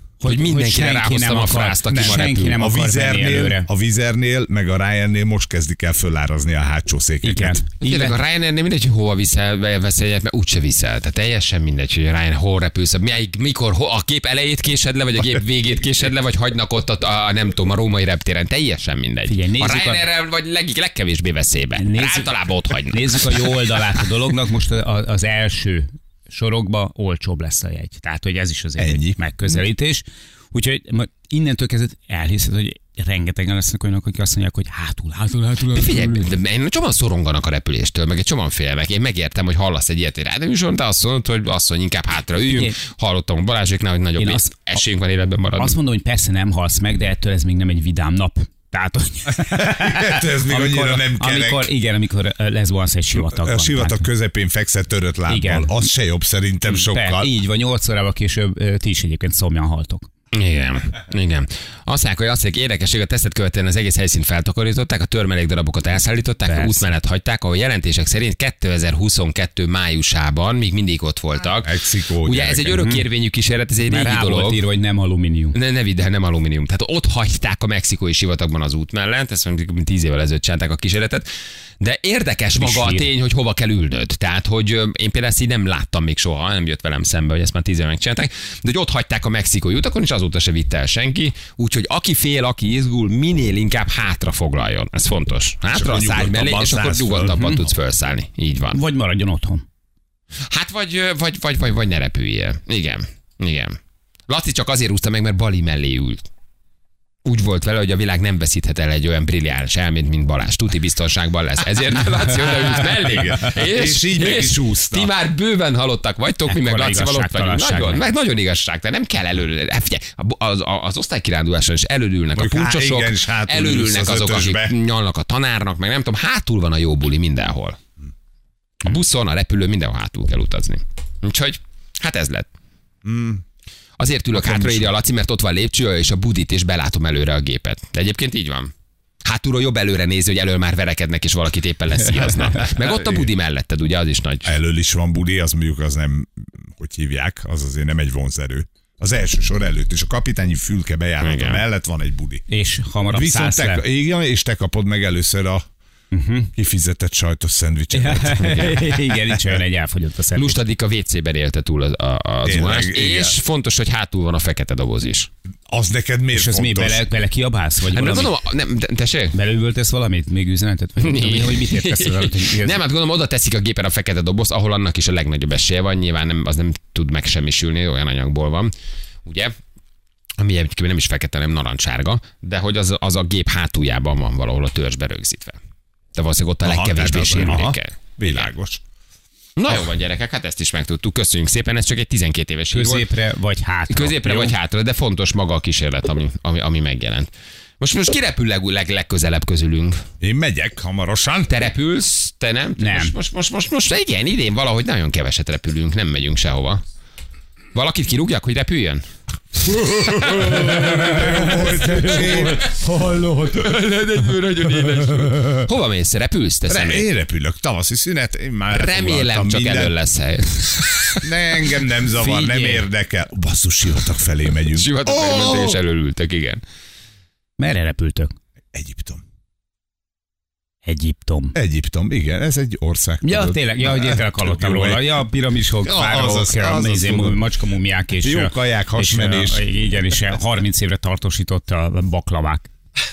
Hogy mindenkire senki ráhoztam nem a akar- frászt, aki nem, ma senki repül. nem a akar menni Vizernél, előre. a Vizernél, meg a Ryanairnél most kezdik el fölárazni a hátsó székeket. Igen. Tényleg a Igen. Ryanair nem mindegy, hogy hova viszel, be- veszel egyet, mert úgyse viszel. Tehát teljesen mindegy, hogy a Ryanair hol repülsz, melyik, mikor, ho, a gép elejét késed le, vagy a gép végét késed le, vagy hagynak ott a, a nem tudom, a római reptéren. Teljesen mindegy. Figyelj, a nézzük a- Ryanairrel vagy leg, legkevésbé veszélybe. Nézzük- Általában ott hagynak. Nézzük a jó oldalát a dolognak, most a- a- az első sorokba olcsóbb lesz a jegy. Tehát, hogy ez is azért Ennyi. egy megközelítés. Úgyhogy ma- innentől kezdve elhiszed, hogy rengetegen lesznek olyanok, akik azt mondják, hogy hátul, hátul, hátul, hátul. Figyelj, de én csomóan szoronganak a repüléstől, meg egy csomóan félnek. Én megértem, hogy hallasz egy ilyet egy rádióműsoron, te azt mondod, hogy asszony, inkább hátra üljünk. Figyelj. Hallottam a Balázséknál, hogy nagyobb Én az, azt- esélyünk van életben maradni. Azt mondom, hogy persze nem halsz meg, de ettől ez még nem egy vidám nap. Tehát, hogy Hát ez még annyira nem kerek. amikor, igen, amikor ö, lezuhansz egy sivatagban. a sivatag Tehát- közepén fekszel törött lábbal, Igen. az se jobb szerintem Per, sokkal. így van, 8 órával később ö, ti is egyébként szomjan haltok. Igen, igen. Azt mondják, hogy azt mondják, érdekes, hogy a tesztet követően az egész helyszínt feltakarították, a törmelék darabokat elszállították, a Persze. út mellett hagyták, ahol jelentések szerint 2022 májusában még mindig ott voltak. Mexikó, Ugye ez gyerekek. egy örökérvényű kísérlet, ez egy Mert régi rá volt dolog. írva, hogy nem alumínium. Ne, ne vidd el, nem alumínium. Tehát ott hagyták a mexikói sivatagban az út mellett, ezt mondjuk mint tíz évvel ezelőtt csinálták a kísérletet, de érdekes maga a sír. tény, hogy hova kell ülnöd. Tehát, hogy ö, én például ezt így nem láttam még soha, nem jött velem szembe, hogy ezt már tíz éve megcsinálták, de hogy ott hagyták a mexikói utakon, és azóta se vitte el senki, úgyhogy aki fél, aki izgul, minél inkább hátra foglaljon. Ez fontos. Hátra akkor szállj mellé, nyugodtabban és akkor szállsz föl. Mhm. nyugodtabban tudsz felszállni. Így van. Vagy maradjon otthon. Hát vagy, ö, vagy, vagy, vagy, vagy ne repüljél. Igen. Igen. Laci csak azért úszta meg, mert Bali mellé ült. Úgy volt vele, hogy a világ nem veszíthet el egy olyan brilliáns elmét, mint Balázs. Tuti biztonságban lesz. Ezért Laci odaült mellé. És így meg is úszta. Ti már bőven halottak vagytok, mi meg Ekkora Lacival ott vagyunk. igazságtalanság. Nagyon, meg nagyon igazság, de nem kell előre. Hát Figyelj, a- az, a- az osztálykiránduláson is előülnek a Mondjuk, há, kulcsosok, igen, és hátul előülnek ülsz az azok, akik ötösbe. nyalnak a tanárnak, meg nem tudom, hátul van a jó buli mindenhol. A buszon, a repülő, mindenhol hátul kell utazni. Úgyhogy, hát ez lett. Hmm. Azért ülök hátra, írja a Laci, mert ott van lépcső, és a budit, és belátom előre a gépet. De egyébként így van. Hátulról jobb előre nézi, hogy elől már verekednek, és valakit éppen leszíjaznak. Meg ott a budi melletted, ugye, az is nagy. Elől is van budi, az mondjuk az nem, hogy hívják, az azért nem egy vonzerő. Az első sor előtt, és a kapitányi fülke bejárata Igen. mellett van egy budi. És hamarabb Viszont szállsz te, le. Mhm. igen, és te kapod meg először a kifizetett sajtos szendvicset. Igen, nincs olyan egy elfogyott a szem. Lustadik a WC-ben élte túl az, a, a Tényleg, zuhanást, igen. és fontos, hogy hátul van a fekete doboz is. Az neked miért És az mi, fontos? bele, bele kiabálsz? Vagy Hát nem valami? gondolom, nem, te- tessék? Belővöltesz valamit? Még üzenetet? Vagy nem tudom, hogy mit értesz vele? hogy Nem, hát gondolom, oda teszik a gépen a fekete doboz, ahol annak is a legnagyobb esélye van, nyilván nem, az nem tud megsemmisülni, olyan anyagból van, ugye? Ami egyébként nem is fekete, hanem narancsárga, de hogy az, az a gép hátuljában van valahol a törzsbe rögzítve. De valószínűleg ott a Aha, legkevésbé tehát az- aha, sérülékeny. Világos. Na jó van gyerekek, hát ezt is megtudtuk, köszönjük szépen, ez csak egy 12 éves hír volt. Középre vagy hátra. Középre Jó? vagy hátra, de fontos maga a kísérlet, ami, ami, ami megjelent. Most most kirepül leg, leg, legközelebb közülünk? Én megyek hamarosan. Te repülsz, te nem? Nem. Most, most, most, most, most igen, idén valahogy nagyon keveset repülünk, nem megyünk sehova. Valakit kirúgjak, hogy repüljön? Hova mész? Repülsz, te Remélem, személy? én repülök, tavaszi szünet, én már Remélem elfoglaltam csak mindent. elő lesz hely. Ne, engem nem zavar, nem Figyelj. érdekel. Basszus, sivatag felé megyünk. Sivatag oh! Ó! és előültek, igen. Merre repültök? Egyiptom. Egyiptom. Egyiptom, igen, ez egy ország. Ja, tudod. tényleg, ja, hogy én tényleg hallottam Jó, róla. egy- Ja, a piramisok, Ja, fáraók, azaz, azaz, izé, tudom. macska mumiák és... Jó kaják, hasmenés. és, ö, Igen, és ö, 30 évre tartósított a baklavák.